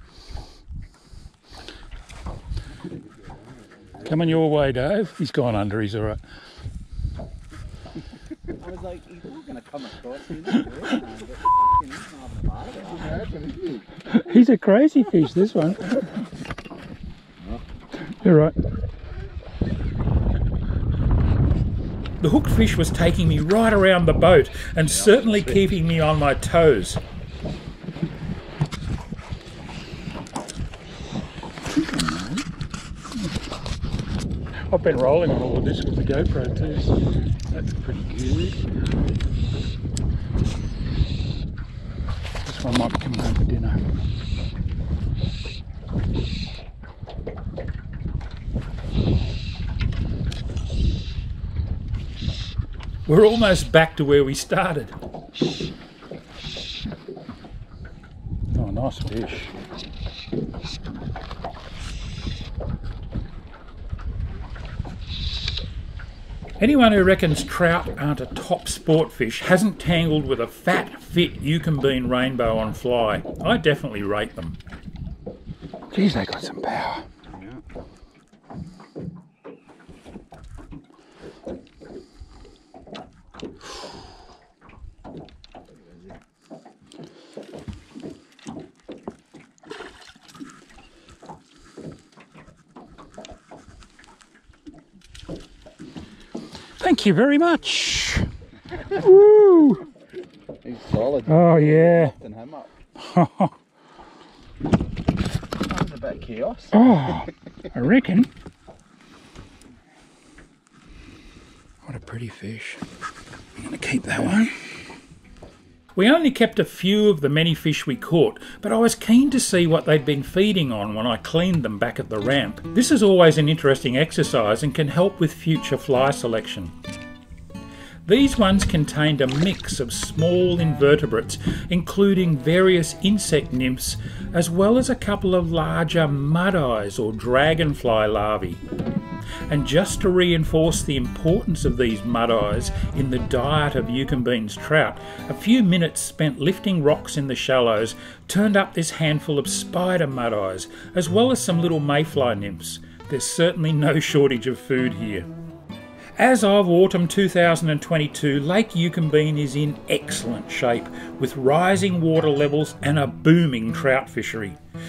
Coming your way, Dave. He's gone under, he's all right. I was like, he's not going to come across me. He's he's a bite of it. He's a crazy fish, this one. You're right. The hooked fish was taking me right around the boat and certainly keeping me on my toes. I've been rolling on all of this with the GoPro too, so that's pretty good. This one might be coming home for dinner. We're almost back to where we started. Oh, nice fish. Anyone who reckons trout aren't a top sport fish hasn't tangled with a fat, fit Eucumbene rainbow on fly. I definitely rate them. Geez, they got some power. Thank you very much. Woo! He's solid. Oh yeah. Lifting him up. That was a bit of chaos. Oh, I reckon. What a pretty fish. I'm going to keep that one. We only kept a few of the many fish we caught, but I was keen to see what they'd been feeding on when I cleaned them back at the ramp. This is always an interesting exercise and can help with future fly selection. These ones contained a mix of small invertebrates, including various insect nymphs, as well as a couple of larger mud eyes or dragonfly larvae. And just to reinforce the importance of these mud eyes in the diet of Eucumbene's trout, a few minutes spent lifting rocks in the shallows turned up this handful of spider mud eyes, as well as some little mayfly nymphs. There's certainly no shortage of food here. As of autumn 2022, Lake Eucumbene is in excellent shape with rising water levels and a booming trout fishery.